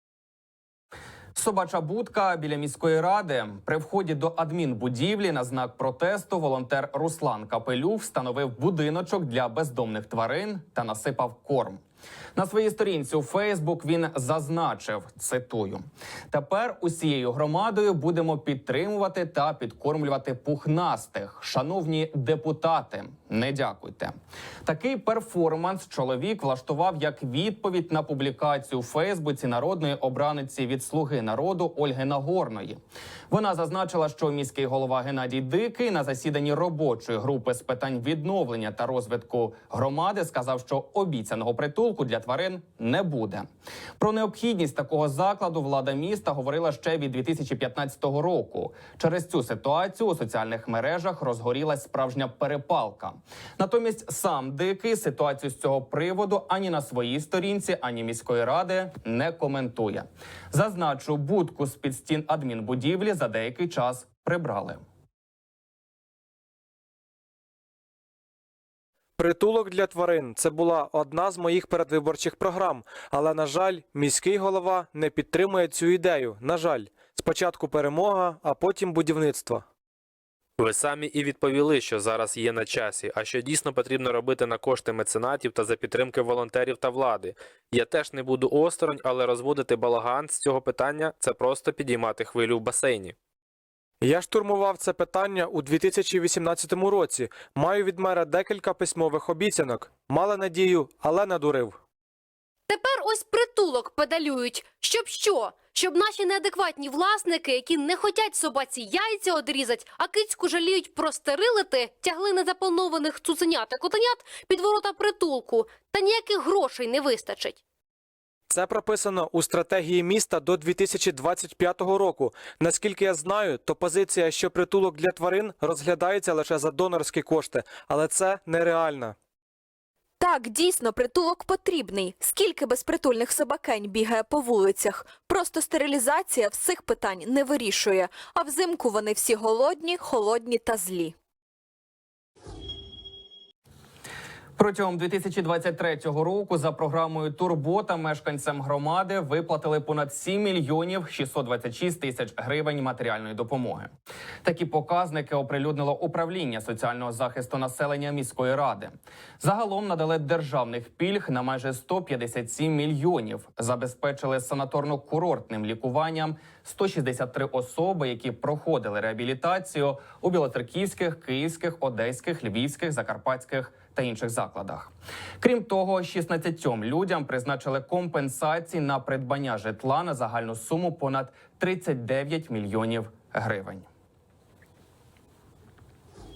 Собача будка біля міської ради при вході до адмінбудівлі на знак протесту волонтер Руслан Капелюв встановив будиночок для бездомних тварин та насипав корм. На своїй сторінці у Фейсбук він зазначив цитую: тепер усією громадою будемо підтримувати та підкормлювати пухнастих. Шановні депутати, не дякуйте. Такий перформанс чоловік влаштував як відповідь на публікацію у Фейсбуці народної обраниці від слуги народу Ольги Нагорної. Вона зазначила, що міський голова Геннадій Дикий на засіданні робочої групи з питань відновлення та розвитку громади сказав, що обіцяного притулку для тварин не буде. Про необхідність такого закладу влада міста говорила ще від 2015 року. Через цю ситуацію у соціальних мережах розгорілась справжня перепалка. Натомість сам дикий ситуацію з цього приводу ані на своїй сторінці, ані міської ради не коментує. Зазначу, будку з під стін адмінбудівлі за деякий час прибрали. Притулок для тварин це була одна з моїх передвиборчих програм, але на жаль, міський голова не підтримує цю ідею. На жаль, спочатку перемога, а потім будівництво. Ви самі і відповіли, що зараз є на часі, а що дійсно потрібно робити на кошти меценатів та за підтримки волонтерів та влади. Я теж не буду осторонь, але розводити балаган з цього питання це просто підіймати хвилю в басейні. Я штурмував це питання у 2018 році. Маю від мера декілька письмових обіцянок. Мали надію, але надурив. Тепер ось притулок педалюють. Щоб що? Щоб наші неадекватні власники, які не хотять собаці яйця одрізать, а кицьку жаліють простерилити, тягли незапланованих цуценят та котенят під ворота притулку, та ніяких грошей не вистачить. Це прописано у стратегії міста до 2025 року. Наскільки я знаю, то позиція, що притулок для тварин розглядається лише за донорські кошти, але це нереально. Так, дійсно, притулок потрібний. Скільки безпритульних собакень бігає по вулицях? Просто стерилізація всіх питань не вирішує. А взимку вони всі голодні, холодні та злі. Протягом 2023 року за програмою Турбота мешканцям громади виплатили понад 7 мільйонів 626 тисяч гривень матеріальної допомоги. Такі показники оприлюднило управління соціального захисту населення міської ради. Загалом надали державних пільг на майже 157 мільйонів. Забезпечили санаторно-курортним лікуванням 163 особи, які проходили реабілітацію у білоцерківських, київських, одеських, львівських, закарпатських та інших закладах. Крім того, 16 людям призначили компенсації на придбання житла на загальну суму понад 39 мільйонів гривень.